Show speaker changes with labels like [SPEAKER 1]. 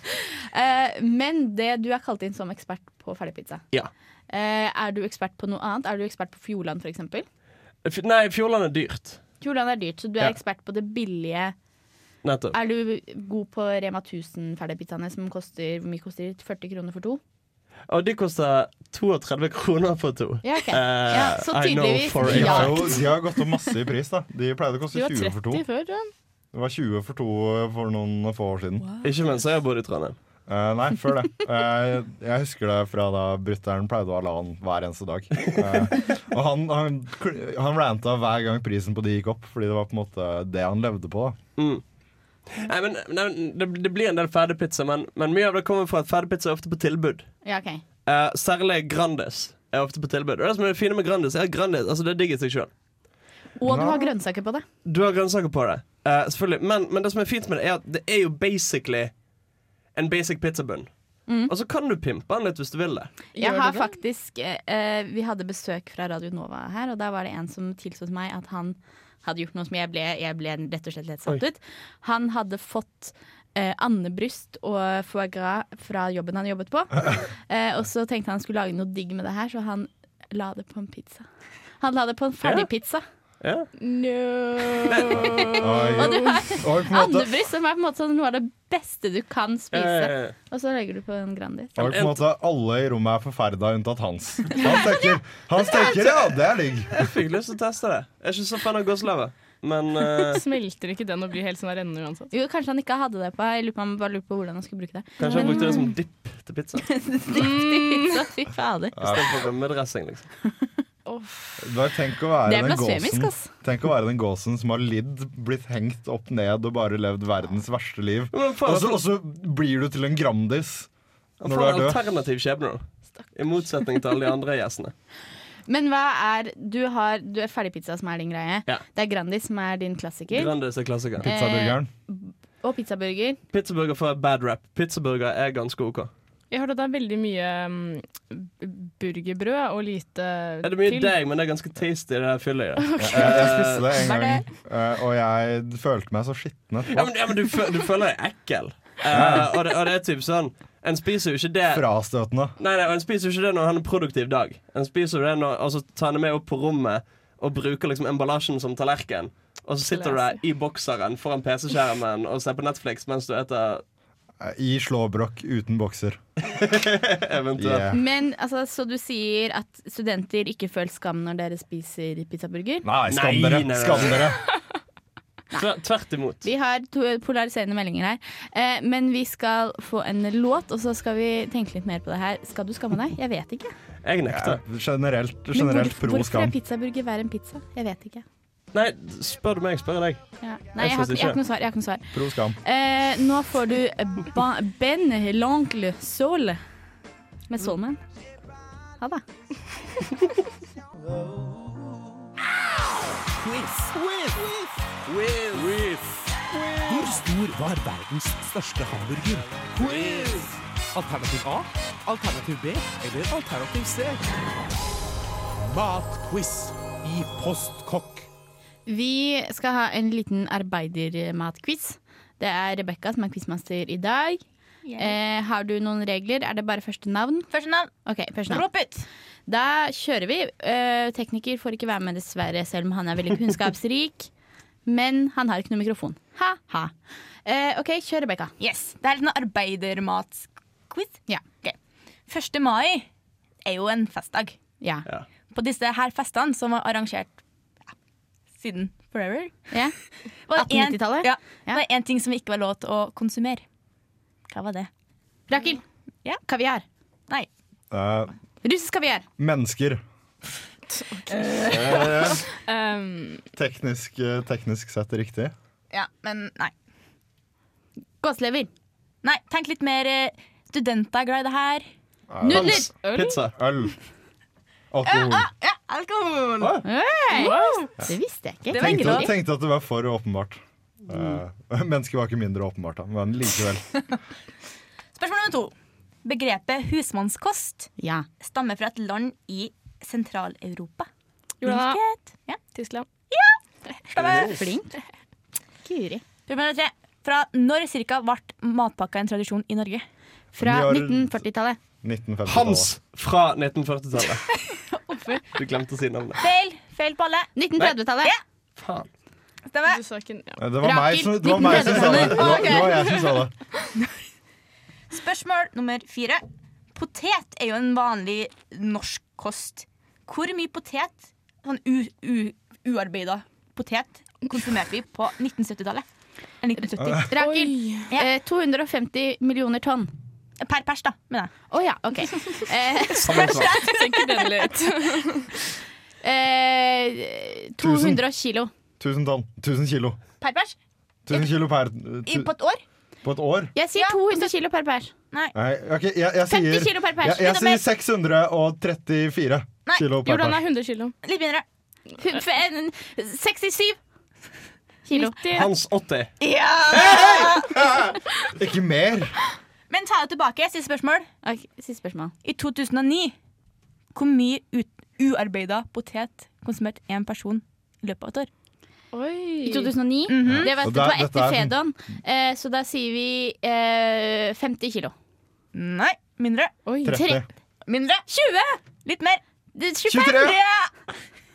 [SPEAKER 1] uh, men det du er kalt inn som ekspert på ferdigpizza.
[SPEAKER 2] Ja.
[SPEAKER 1] Eh, er du ekspert på noe annet? Er du ekspert på Fjordland f.eks.?
[SPEAKER 2] Nei, Fjordland er dyrt.
[SPEAKER 1] Fjordland er dyrt, så du er
[SPEAKER 2] Ja.
[SPEAKER 1] ekspert på det billige.
[SPEAKER 2] Nettopp.
[SPEAKER 1] Er du god på Rema 1000-ferdigpizzaene som koster hvor mye koster 40 kroner for to?
[SPEAKER 2] Og de koster 32 kroner for to.
[SPEAKER 1] Ja, okay.
[SPEAKER 2] uh,
[SPEAKER 1] Ja, så tydeligvis
[SPEAKER 3] De har, jo, de har gått opp masse i pris, da. De pleide å koste 20 for to.
[SPEAKER 4] før.
[SPEAKER 3] Det var 20 for to for noen få år siden.
[SPEAKER 2] Ikke mens jeg har bodd i Trondheim.
[SPEAKER 3] Uh, nei, før det. Uh, jeg husker det fra da brutter'n pleide å ha LAN hver eneste dag. Uh, og han, han, han ranta hver gang prisen på de gikk opp, fordi det var på en måte det han levde på. da
[SPEAKER 2] Mm. Nei, men, nei, det, det blir en del ferdigpizza, men, men mye av det kommer fra at ferdigpizza er ofte på tilbud.
[SPEAKER 1] Ja, ok.
[SPEAKER 2] uh, særlig Grandis er ofte på tilbud. Og det som er fine med Grandis, er at Grandis altså det er digg i seg sjøl.
[SPEAKER 1] Og du har grønnsaker på det.
[SPEAKER 2] Du har grønnsaker på det, uh, selvfølgelig. Men, men det som er fint med det, er at det er jo basically en basic pizzabunn. Og så kan du pimpe den litt hvis du vil det.
[SPEAKER 1] Jeg har faktisk uh, Vi hadde besøk fra Radio Nova her, og der var det en som tilsto meg at han hadde gjort noe som jeg ble, jeg ble rett og slett helt satt
[SPEAKER 2] Oi.
[SPEAKER 1] ut. Han hadde fått eh, andebryst og foie gras fra jobben han jobbet på. Eh, og så tenkte han skulle lage noe digg med det her, så han la det på en pizza. Han la det på en ferdigpizza.
[SPEAKER 2] Ja.
[SPEAKER 3] Og
[SPEAKER 1] du har
[SPEAKER 3] en måte,
[SPEAKER 1] andebryst, som er på en måte sånn noe av det beste du kan spise.
[SPEAKER 2] Ja, ja, ja.
[SPEAKER 1] Og så legger du på en Grandis.
[SPEAKER 3] og på en måte alle i rommet er forferda unntatt Hans. Han tenker, hans tenker ja, det er digg.
[SPEAKER 2] Jeg fikk lyst til å teste det. Jeg er ikke så fan av gåselever, men uh...
[SPEAKER 4] Smelter ikke den og blir helt sånn rennende uansett?
[SPEAKER 1] Jo, kanskje han ikke hadde det på. Jeg lurer på, han bare lurer på hvordan han skulle bruke det.
[SPEAKER 2] kanskje han brukte det som dipp til pizza.
[SPEAKER 1] Riktig pizza, fy fader.
[SPEAKER 2] Istedenfor rømmedressing. Liksom.
[SPEAKER 3] Bare tenk å være den gåsen
[SPEAKER 1] ass.
[SPEAKER 3] Tenk å være den gåsen som har lidd, blitt hengt opp ned og bare levd verdens verste liv. Og så, og så blir du til en Grandis når du er død.
[SPEAKER 2] alternativ skjebne, da. I motsetning til alle de andre gjestene.
[SPEAKER 1] Men hva er Du har du er ferdigpizza som er din greie.
[SPEAKER 2] Ja.
[SPEAKER 1] Det er Grandis som er din klassiker.
[SPEAKER 2] Grandis er klassiker.
[SPEAKER 3] Pizzaburgeren.
[SPEAKER 1] Og pizzaburger.
[SPEAKER 2] Pizzaburger får bad rap. Pizzaburger er ganske OK.
[SPEAKER 4] Jeg har hørt at det er veldig mye um, burgerbrød og lite
[SPEAKER 2] Er det mye
[SPEAKER 4] til.
[SPEAKER 2] deg, men det er ganske tasty, det der fyllet Ja. Okay.
[SPEAKER 3] Jeg, jeg spiste det en
[SPEAKER 1] er
[SPEAKER 3] gang, eh, og jeg følte meg så skitten
[SPEAKER 2] Ja, men, ja, men du, du føler deg ekkel. Uh, og, det, og det er typ sånn En spiser jo ikke det
[SPEAKER 3] Frastøtende.
[SPEAKER 2] Nei, nei, og en spiser jo ikke det når han har en produktiv dag. En spiser jo det når Og så tar han det med opp på rommet og bruker liksom emballasjen som tallerken. Og så sitter du der i bokseren foran PC-skjermen og ser på Netflix mens du spiser
[SPEAKER 3] Eh, I slåbrok uten bokser.
[SPEAKER 2] eventuelt.
[SPEAKER 3] Yeah.
[SPEAKER 1] Men altså, Så du sier at studenter ikke føler skam når dere spiser pizzaburger?
[SPEAKER 3] Nei, skam dere! Skam dere.
[SPEAKER 2] Tvert imot.
[SPEAKER 1] Vi har to polariserende meldinger her. Eh, men vi skal få en låt, og så skal vi tenke litt mer på det her. Skal du skamme deg? Jeg vet ikke.
[SPEAKER 2] Jeg
[SPEAKER 3] Ja,
[SPEAKER 2] nekter.
[SPEAKER 3] generelt
[SPEAKER 1] Men
[SPEAKER 3] generelt
[SPEAKER 1] hvorfor,
[SPEAKER 3] pro
[SPEAKER 1] hvorfor er pizzaburger verre enn pizza? Jeg vet ikke.
[SPEAKER 2] Nei, spør du meg, spør jeg deg.
[SPEAKER 1] Ja. Nei, jeg har, jeg har
[SPEAKER 2] ikke.
[SPEAKER 1] noe svar. Jeg har ikke noe svar.
[SPEAKER 3] Prøv skam.
[SPEAKER 1] Eh, nå får du ba Ben L'Oncle Soul med Soulman. Ha det.
[SPEAKER 5] Hvor stor var verdens største hamburger? Quiz! Alternativ A, alternativ B eller alternativ C? Matquiz i Postkokk.
[SPEAKER 1] Vi skal ha en liten arbeidermatquiz. Det er Rebekka som er quizmaster i dag. Eh, har du noen regler? Er det bare første navn?
[SPEAKER 6] Første navn.
[SPEAKER 1] Ok, første navn.
[SPEAKER 6] Råp ut!
[SPEAKER 1] Da kjører vi. Eh, tekniker får ikke være med, dessverre, selv om han er veldig kunnskapsrik. Men han har ikke noe mikrofon. Ha-ha. Eh, OK, kjør, Rebekka.
[SPEAKER 6] Yes, Det er en arbeidermatquiz.
[SPEAKER 1] Ja.
[SPEAKER 6] Ok. 1. mai er jo en festdag.
[SPEAKER 1] Ja.
[SPEAKER 2] Ja.
[SPEAKER 6] På disse her festene som var arrangert siden forever
[SPEAKER 1] ja.
[SPEAKER 6] var det en-
[SPEAKER 1] 1890-tallet?
[SPEAKER 6] Ja,
[SPEAKER 1] Ja.
[SPEAKER 6] var det én ting som ikke var lov til å konsumere. Hva var det?
[SPEAKER 1] Rakel.
[SPEAKER 6] Ja.
[SPEAKER 1] Kaviar.
[SPEAKER 6] Nei.
[SPEAKER 3] Uh,
[SPEAKER 1] Russisk kaviar.
[SPEAKER 3] mennesker. Eh,
[SPEAKER 4] Um,
[SPEAKER 3] teknisk, eh, teknisk sett riktig.
[SPEAKER 6] Ja, men nei.
[SPEAKER 1] Gåslever.
[SPEAKER 6] Nei, Tenk litt mer studenter er glad i det her.
[SPEAKER 1] Nudler.
[SPEAKER 2] Pizza.
[SPEAKER 3] Øl. Alkohol.
[SPEAKER 6] Ja, alkohol!
[SPEAKER 1] Hey. Det visste jeg ikke.
[SPEAKER 6] Det var
[SPEAKER 3] Tenkte, tenkte at det var for åpenbart. Mm. Uh, mennesket var ikke mindre åpenbart, da, men likevel.
[SPEAKER 6] Spørsmål nummer to. Begrepet husmannskost
[SPEAKER 1] Ja.
[SPEAKER 6] stammer fra et land i Sentral-Europa. Hvilket? Ja,
[SPEAKER 4] Tyskland.
[SPEAKER 6] stemmer.
[SPEAKER 1] Flink. Guri.
[SPEAKER 6] Spørsmål nummer tre. Fra når cirka ble matpakka en tradisjon i Norge?
[SPEAKER 1] Fra 1940-tallet.
[SPEAKER 3] 1950-tallet.
[SPEAKER 2] Hans fra 1940-tallet. Du glemte å si navnet.
[SPEAKER 6] Feil. Feil på alle.
[SPEAKER 1] 1930-tallet.
[SPEAKER 2] Faen.
[SPEAKER 6] Stemmer.
[SPEAKER 4] Ja.
[SPEAKER 3] Eh, Det var meg som, det var meg som sa det. Det var, det var jeg som sa det.
[SPEAKER 6] Spørsmål nummer fire. Potet er jo en vanlig norsk kost. Hvor mye potet, sånn u, u, uarbeida potet, konsumerte vi på 1970-tallet? 1970.
[SPEAKER 1] Rakel.
[SPEAKER 6] Ja.
[SPEAKER 1] Eh, 250 millioner tonn.
[SPEAKER 6] Per pers, da, mener jeg.
[SPEAKER 1] Å ja, OK. Eh.
[SPEAKER 4] Senker den litt.
[SPEAKER 1] eh, 200 kilo.
[SPEAKER 3] 1000 tonn. 1000 kilo.
[SPEAKER 6] Per pers?
[SPEAKER 3] 1000 kilo per
[SPEAKER 6] I,
[SPEAKER 3] tu,
[SPEAKER 6] på et år?
[SPEAKER 3] på et år?
[SPEAKER 1] Jeg sier
[SPEAKER 6] Ja,
[SPEAKER 1] 200 kilo per pers.
[SPEAKER 3] Nei, ok, jeg, jeg
[SPEAKER 1] 50
[SPEAKER 3] sier
[SPEAKER 1] kilo per pers.
[SPEAKER 3] Jeg, jeg sier 634
[SPEAKER 6] Nei,
[SPEAKER 3] kilo per
[SPEAKER 4] Jordan er
[SPEAKER 3] pers.
[SPEAKER 4] 100 kilo.
[SPEAKER 6] Litt mindre.
[SPEAKER 1] Hu- f- en- 67 kilo.
[SPEAKER 4] 90.
[SPEAKER 2] Hans 80.
[SPEAKER 6] Ja!
[SPEAKER 3] Ikke mer!
[SPEAKER 6] Men ta det tilbake. Siste spørsmål.
[SPEAKER 1] Okay, Siste spørsmål.
[SPEAKER 6] I 2009, hvor mye ut, uarbeida potet konsumerte én person i løpet av et år?
[SPEAKER 4] Oi.
[SPEAKER 1] I 2009.
[SPEAKER 6] Mhm.
[SPEAKER 1] Det var, det var etter
[SPEAKER 3] er
[SPEAKER 1] Fedon, eh, så da sier vi eh, 50 kilo.
[SPEAKER 6] Nei, mindre.
[SPEAKER 4] Oi.
[SPEAKER 3] 30.
[SPEAKER 6] Mindre.
[SPEAKER 1] 20!
[SPEAKER 6] Litt mer.
[SPEAKER 1] Det er 25!
[SPEAKER 3] 23.